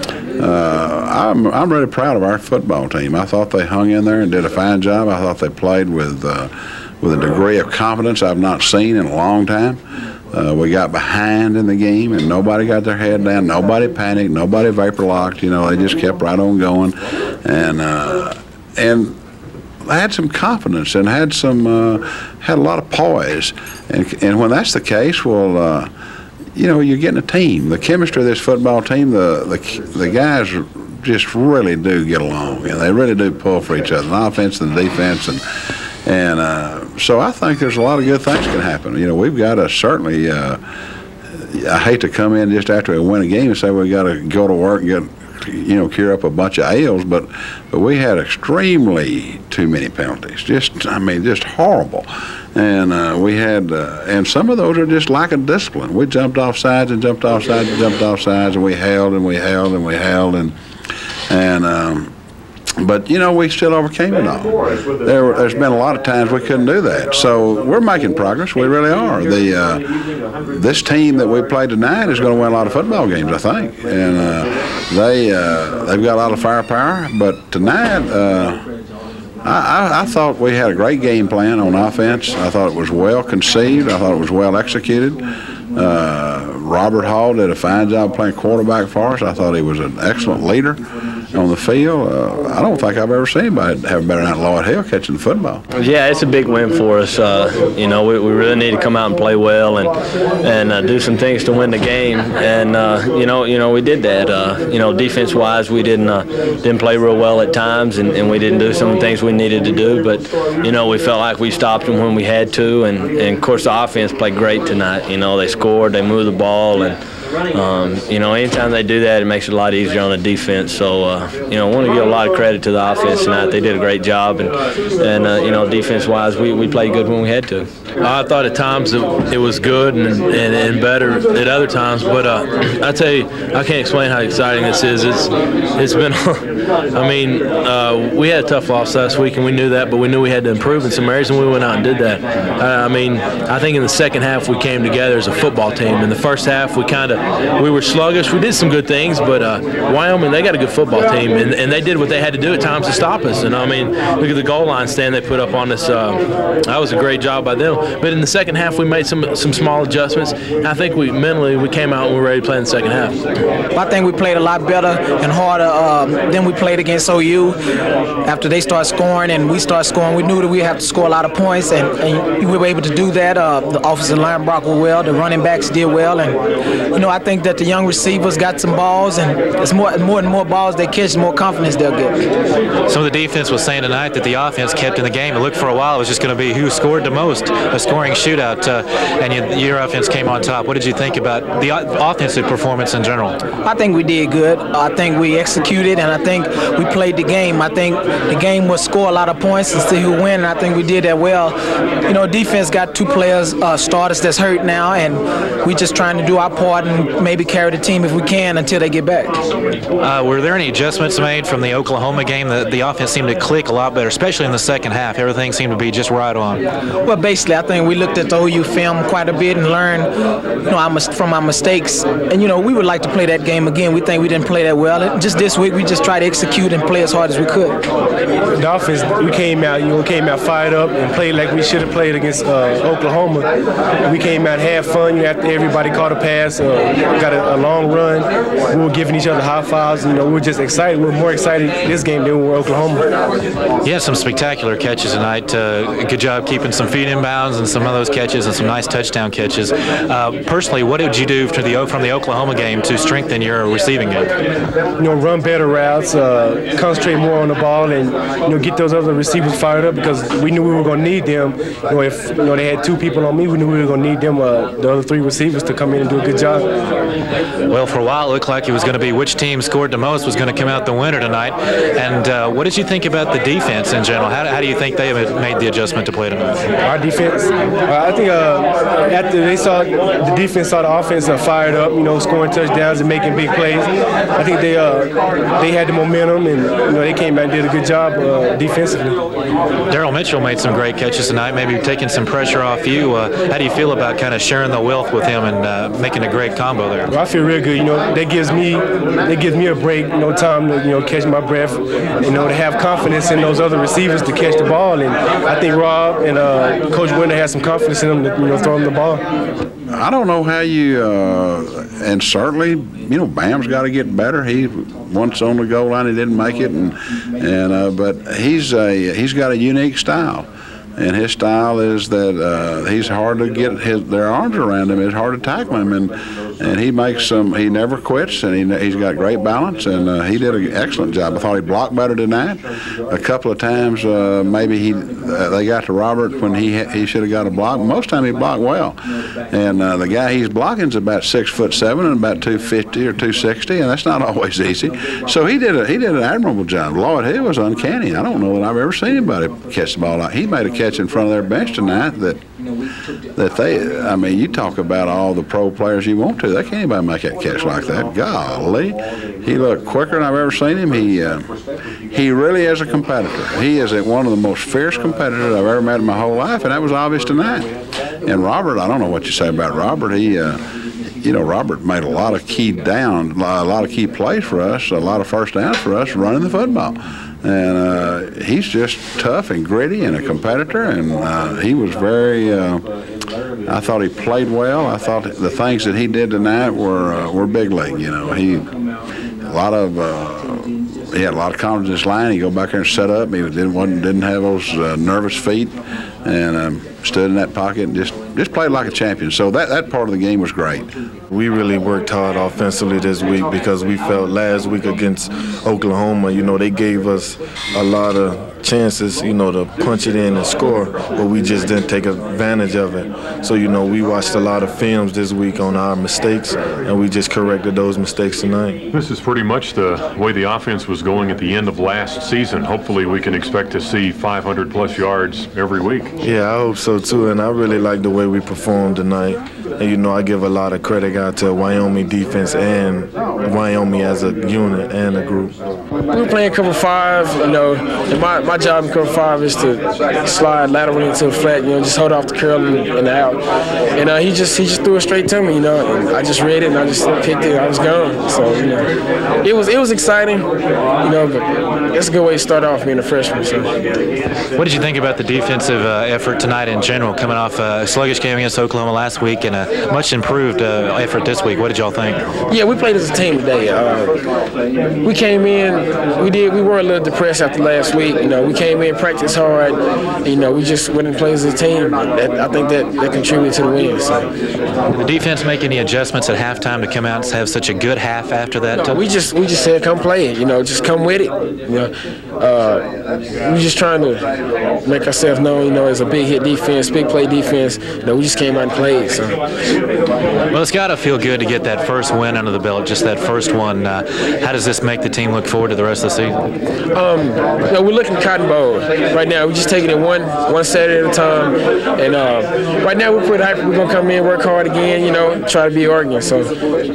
Uh, I'm I'm really proud of our football team. I thought they hung in there and did a fine job. I thought they played with uh, with a degree of confidence I've not seen in a long time. Uh, we got behind in the game, and nobody got their head down. Nobody panicked. Nobody vapor locked. You know, they just kept right on going, and uh, and had some confidence and had some uh, had a lot of poise. And and when that's the case, well uh, you know, you're getting a team. The chemistry of this football team, the the, the guys just really do get along, and they really do pull for each other, the offense and the defense, and and uh, so I think there's a lot of good things can happen. You know, we've got to certainly. Uh, I hate to come in just after we win a game and say we got to go to work and get you know, cure up a bunch of ails, but but we had extremely too many penalties. Just, I mean, just horrible and uh, we had, uh, and some of those are just lack of discipline. We jumped off sides and jumped off sides and jumped off sides, and we held and we held and we held and and. Um, but you know we still overcame it all. There, has been a lot of times we couldn't do that. So we're making progress. We really are. The uh, this team that we play tonight is going to win a lot of football games, I think, and uh, they uh, they've got a lot of firepower. But tonight uh, I, I, thought we had a great game plan on offense. I thought it was well conceived. I thought it was well executed. Uh, Robert Hall did a fine job playing quarterback for us. I thought he was an excellent leader on the field. Uh, I don't think I've ever seen anybody have a better night than Lloyd Hill catching the football. Yeah, it's a big win for us. Uh, you know, we, we, really need to come out and play well and and uh, do some things to win the game. And uh, you know, you know, we did that. Uh, you know, defense-wise, we didn't uh, didn't play real well at times, and, and we didn't do some things we needed to do. But you know, we felt like we stopped them when we had to, and, and of course, the offense played great tonight. You know, they scored, they moved the ball, and um, you know, anytime they do that, it makes it a lot easier on the defense. So, uh, you know, I want to give a lot of credit to the offense tonight. They did a great job, and, and uh, you know, defense-wise, we, we played good when we had to. I thought at times it, it was good and, and, and, better at other times, but uh, I tell you, I can't explain how exciting this is. It's it's been, I mean, uh, we had a tough loss last week, and we knew that, but we knew we had to improve in some areas, and we went out and did that. I mean, I think in the second half we came together as a football team. In the first half, we kind of we were sluggish. We did some good things, but uh, Wyoming they got a good football team, and, and they did what they had to do at times to stop us. And I mean, look at the goal line stand they put up on us. Uh, that was a great job by them. But in the second half, we made some some small adjustments. I think we mentally we came out and we were ready to play in the second half. I think we played a lot better and harder um, than we played against OU. After they start scoring and we start scoring, we knew that we have to score a lot of points, and, and we were able to do that. Uh, the offensive line blocked well, the running backs did well, and you know I think that the young receivers got some balls, and it's more more and more balls they catch, the more confidence they'll get. Some of the defense was saying tonight that the offense kept in the game. It looked for a while it was just going to be who scored the most, a scoring shootout, uh, and you, your offense came on top. What did you think about the offensive performance in general? I think we did good. I think we executed, and I think we played the game. I think the game was score a lot of points and see who win, and I think we did that well. You know, defense got two players, uh, starters that's hurt now, and we just trying to do our part and maybe carry the team if we can until they get back. Uh, were there any adjustments made from the Oklahoma game? The, the offense seemed to click a lot better, especially in the second half. Everything seemed to be just right on. Well, basically, I think we looked at the OU film quite a bit and learned, you know, our, from our mistakes. And you know, we would like to play that game again. We think we didn't play that well. Just this week, we just tried to execute and play as hard as we could. The offense, we came out, you know, came out fired up and played like we should have played against uh, Oklahoma. We came out had fun. You know, after everybody caught a pass, uh, got a, a, long run. We were giving each other high fives. You know, we were just excited. We were more excited this game than we were Oklahoma. Had some spectacular catches tonight. Uh, good job keeping some feet in bounds and some of those catches and some nice touchdown catches. Uh, personally, what did you do the, from the Oklahoma game to strengthen your receiving game? You know, run better routes, uh, concentrate more on the ball, and you know, get those other receivers fired up because we knew we were going to need them. You know, if you know they had two people on me, we knew we were going to need them, uh, the other three receivers, to come in and do a good job. Well, for a while, it looked like it was going to be which team scored the most was going to come out the winner tonight. And uh, what did you think about the defense in general? How, how do you think they made the adjustment to play tonight? Our defense, uh, I think uh, after they saw the defense saw the offense uh, fired up, you know, scoring touchdowns and making big plays. I think they uh, they had the momentum and you know they came back and did a good job uh, defensively. Daryl Mitchell made some great catches tonight, maybe taking some pressure off you. Uh, how do you feel about kind of sharing the wealth with him and uh, making a great combo there? Well, I feel real good. You know, that gives me that gives me a break, you know, time to you know catch my breath, you know, to have confidence in those other receivers to catch the ball. And I think Rob and uh, Coach Winter has some confidence in them to you know throw them the ball. I don't know how you, uh, and certainly, you know, Bam's got to get better. He once on the goal line, he didn't make it, and and uh, but he's a he's got a unique style and his style is that uh, he's hard to get his their arms around him. It's hard to tackle him, and and he makes some. He never quits, and he he's got great balance, and uh, he did an excellent job. I thought he blocked better than that. A couple of times, uh, maybe he uh, they got to Robert when he he should have got a block. Most time he blocked well, and uh, the guy he's blocking is about six foot seven and about two fifty or two sixty, and that's not always easy. So he did a he did an admirable job. Lloyd he was uncanny. I don't know that I've ever seen anybody catch the ball he made a catch in front of their bench tonight that that they. I mean, you talk about all the pro players you want to. They can't anybody make that catch like that. Golly, he looked quicker than I've ever seen him. He uh, he really is a competitor. He is one of the most fierce competitors I've ever met in my whole life, and that was obvious tonight. And Robert, I don't know what you say about Robert. He. Uh, you know, Robert made a lot of key down, a lot of key plays for us, a lot of first downs for us running the football and uh, he's just tough and gritty and a competitor. And uh, he was very. Uh, I thought he played well. I thought the things that he did tonight were uh, were big league. You know, he a lot of. Uh, he had a lot of confidence in his line. He go back there and set up. He didn't didn't have those uh, nervous feet, and um, stood in that pocket and just just played like a champion. So that that part of the game was great. We really worked hard offensively this week because we felt last week against Oklahoma, you know, they gave us a lot of chances, you know, to punch it in and score, but we just didn't take advantage of it. So, you know, we watched a lot of films this week on our mistakes, and we just corrected those mistakes tonight. This is pretty much the way the offense was going at the end of last season. Hopefully, we can expect to see 500 plus yards every week. Yeah, I hope so too, and I really like the way we performed tonight. And you know, I give a lot of credit out to Wyoming defense and Wyoming as a unit and a group. we were playing cover five, you know, and my, my job in cover five is to slide laterally into the flat, you know, just hold off the curl and, and out. And uh, he just he just threw it straight to me, you know, and I just read it and I just picked it. I was gone. So you know, it was it was exciting, you know, but it's a good way to start off being a freshman. So. What did you think about the defensive uh, effort tonight in general, coming off a sluggish game against Oklahoma last week and a much improved uh, effort this week? What did y'all think? Yeah, we played as a team today. Uh, we came in, we did, we were a little depressed after last week. You know, we came in, practiced hard. You know, we just went and played as a team. That, I think that, that contributed to the win. So. Did the defense make any adjustments at halftime to come out and have such a good half after that? No, we just we just said come play it. You know, just come with it. You know, uh, we just trying to make ourselves known. You know, as a big hit defense, big play defense. You know, we just came out and played. So. Well, it's got to feel good to get that first win under the belt, just that first one. Uh, how does this make the team look forward to the rest of the season? Um, you know, we're looking Cotton Bowl right now. We're just taking it one one Saturday at a time, and uh, right now we're pretty hyped. We're gonna come in, work hard again. You know, try to be Oregon. So